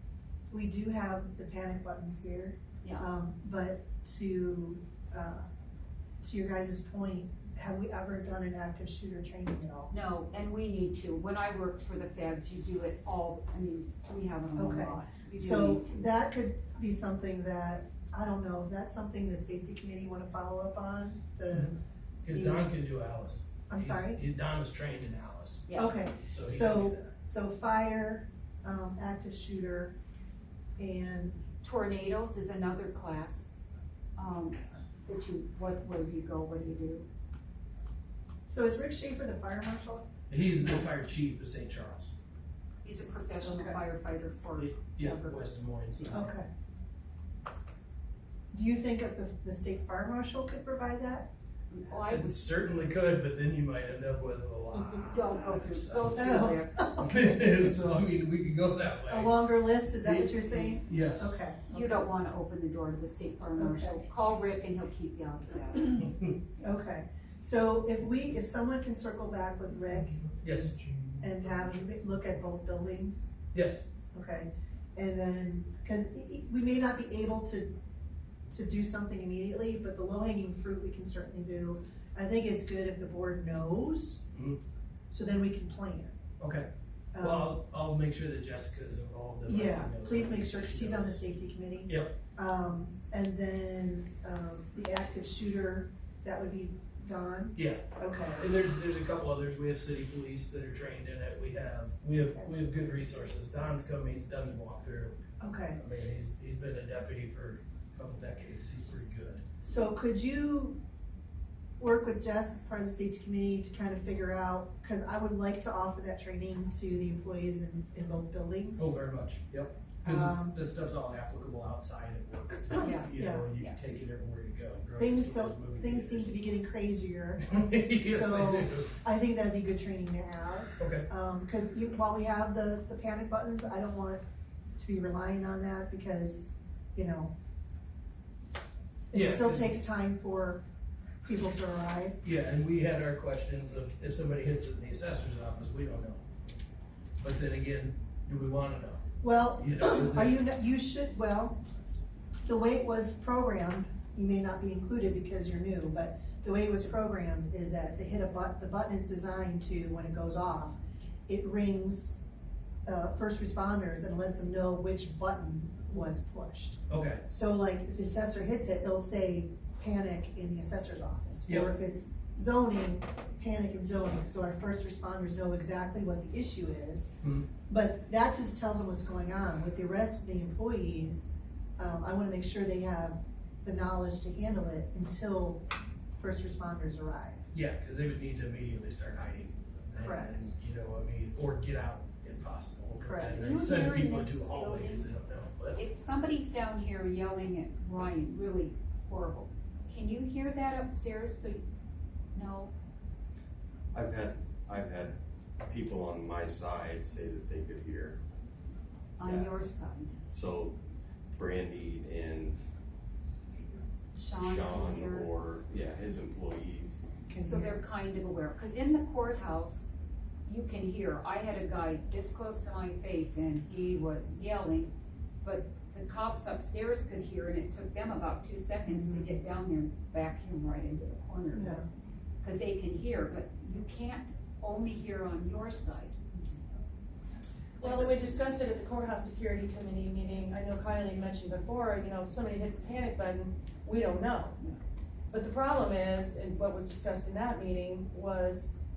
we do have the panic buttons here. Yeah. Um, but to, uh, to your guys' point, have we ever done an active shooter training at all? no, and we need to. When I worked for the feds, you do it all, I mean, we have it on Okay. a lot. We do So need to. that could be something that, I don't know, if that's something the safety committee wanna follow up on, the, Cause Don can do Alice. I'm He's- sorry? he- Don is trained in Alice, Yeah. Okay, so he can So- do that. so fire, um, active shooter, and, Tornadoes is another class, um, that you, what, where do you go, what do you do? so is Rick Schaefer the fire marshal? He's the fire chief of St. Charles, He's a professional Okay. firefighter for, yeah, Okay. West Des Moines. Okay. Do you think that the, the state fire marshal could provide that? oh, I It would, certainly could, but then you might end up with a lot. don't go of through, stuff. go through Oh. there. So, I mean, we could go that A way. longer list, Oh, is that what you're saying? Yes. Okay. You don't wanna open the door to the state fire marshal. Okay. Call Rick and he'll keep you out of that. Okay, so if we, if someone can circle back with Rick Yes, and have him look at both buildings, yes, Okay, and then, because we may not be able to, to do something immediately, but the low hanging fruit we can certainly do. I think it's good if the board knows, Mhm. so then we can plan. okay. Um, Well, I'll, I'll make sure that Jessica's involved. in letting Yeah, you know please that make sure, she she's on the knows. safety committee. Yep. Um, and then, um, the active shooter, that would be Don, Yeah, okay, and there's, there's a couple others. We have city police that are trained in it. We have, we have, we have good resources. Don's come, he's done the walkthrough. okay. I mean, he's, he's been a deputy for a couple decades, he's pretty good. So could you work with Jess as part of the safety committee to kind of figure out, because I would like to offer that training to the employees in, in both buildings. Oh, very much, yep. Cause Um, it's, this stuff's all applicable outside of work, Yeah. you know, and you Yeah. can take it everywhere you go. grocery Things stores, don't- movie Things seem theaters. to be getting crazier. Yes, they do, I think that'd be good training to have, okay, um, because you, while we have the, the panic buttons, I don't want to be relying on that because, you know, Yeah, it still 'cause- takes time for people to arrive. yeah, and we had our questions of if somebody hits it in the assessor's office, we don't know. But then again, do we wanna know? Well, You know, is are it- you, not- you should, well, the way it was programmed, you may not be included because you're new, but the way it was programmed is that if they hit a button, the button is designed to, when it goes off, it rings, uh, first responders and lets them know which button was pushed. Okay, So like, if the assessor hits it, it'll say panic in the assessor's office. Or Yeah. if it's zoning, panic and zoning, so our first responders know exactly what the issue is. Mhm. But that just tells them what's going on. With the rest of the employees, um, I wanna make sure they have the knowledge to handle it until first responders arrive. yeah, cause they would need to immediately start hiding. And, Correct. You know, I mean, or get out if possible. but Correct. then You Send were in people this to a hallway, building. 'cause they don't know, but, If somebody's down here yelling at Ryan really horrible, can you hear that upstairs so, you- no? I've had, I've had people on my side say that they could hear, On Yeah. your side, so Brandy and Sean can Sean hear, or, yeah, his employees. so they're kind of aware, cause in the courthouse, you can hear, I had a guy this close to my face and he was yelling, but the cops upstairs could hear and it took them about two seconds to get down there and vacuum right into the corner. Yeah. Cause they can hear, but you can't only hear on your side. Well, we discussed it at the courthouse security committee meeting, I know Kylie mentioned before, you know, if somebody hits a panic button, we don't know. Yeah. But the problem is, and what was discussed in that meeting, was